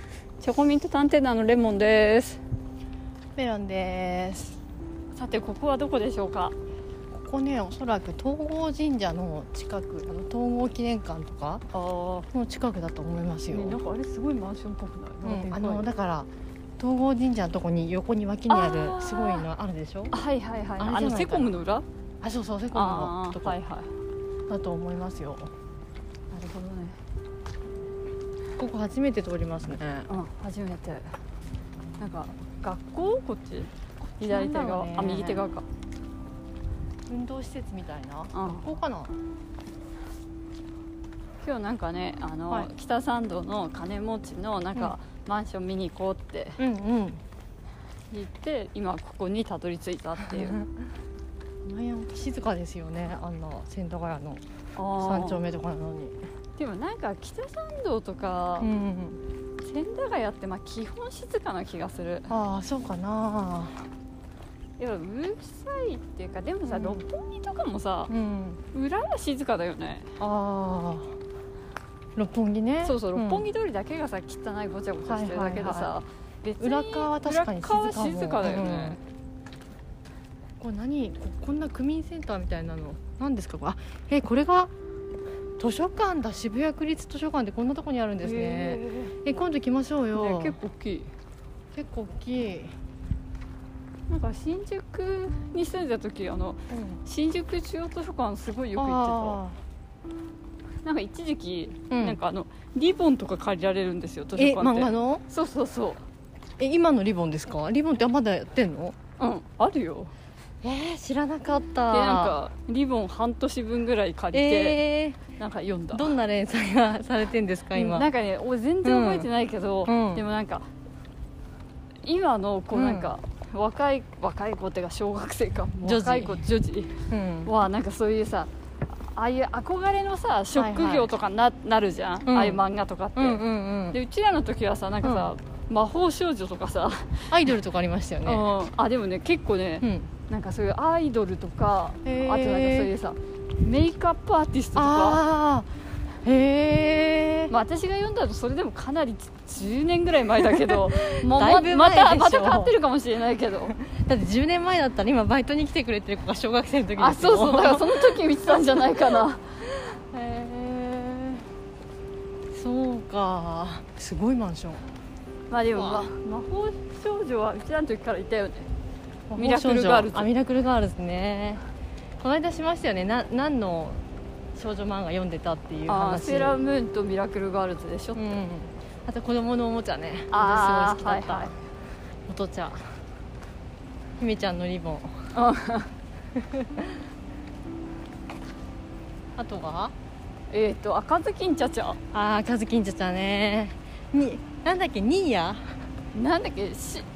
チョコミント探偵団のレモンですメロンですさてここはどこでしょうかここねおそらく東郷神社の近くあの東郷記念館とかあの近くだと思いますあ、よ、ね、なんかあれすごいマンションっぽくない、うん、なあんかでかいのだから東郷神社のとこに横に脇にああーるすごいのあるでしょあはいはいはいあれじゃないかなあのセコムの裏あそうそうセコムあのとあこはいはいなるだと思いますよほどねここ初めて通りますねうん初めてなんか学校こっち左手なんだろ側、うねあ右手側か運動施設みたいなうんここかな今日なんかねあの、はい北参道の金持ちのなんか、マンション見に行こうってうんうん言って今ここにたどり着いたっていう前は静かですよねあんな千駄ヶ谷の山三丁目とかなのにでもなんか北参道とかうんうんうん千駄ヶ谷ってまあ基本静かな気がするああそうかないやうるさいっていうかでもさ、うん六本木とかもさうん裏は静かだよねああ六本木ねそうそう六本木、木通りだけがさ汚いごちゃごちゃしてるだけでさ、はいはいは別に裏側は確かに静かも裏側は静かだよね、うんこれ何ここんな区民センターみたいなの何ですかこれあえこれが図書館だ渋谷区立図書館ってこんなとこにあるんですねへえ今度行きましょーうねよ、結構大きい結構大きい、うん、なんか新宿に住んでた時あの新宿中央図書館すごいよく行っあてたなんか一時期、ーうんなんかあのリボンとか借りられるんですよ図書え館って漫画のそうそうそえ今のリボンですかリボンってまだやってんのううんあるよえー、知らなかったでなんかリボン半年分ぐらい借りて、えなんか読んだー、どんな連載がされてんですか今、うんなんかね俺全然覚えてないけど、うんでもなんか今のこううんなんか、若い若い子っていうか小学生か女児若い子女児うんはなんかそういうさああいう憧れのさ職業とかな,、なるじゃん、うんああいう漫画とかって、うんうんうでんうちらの時はさなんかさ、魔法少女とかさ、アイドルとかありましたようねんあでもね結構ね、うんなんかそういうアイドルとか、へーあとなんかそういうさメイクアップアーティストとかああへえ、まあ、私が読んだのそれでもかなり10年ぐらい前だけど もうだまいぶま前でしょたまた変わってるかもしれないけどだって10年前だったら今バイトに来てくれてる子が小学生の時ですよあそうそうだからその時見てたんじゃないか なへえそうかすごいマンションまあでも、うわま、魔法少女はうちらの時からいたよねミミラクルガールズあミラクルガールズねこの間しましたよねな何の少女漫画読んでたっていうあー話セーラームーンとミラクルガールズでしょ、うんあと子供のおもちゃねあー私すごい好きだった、はいはいおとちゃん姫ちゃんのリボンああとは えっ、と赤ずきんちゃちゃああカズキンちゃちゃねになんだっけニーヤなんだっけし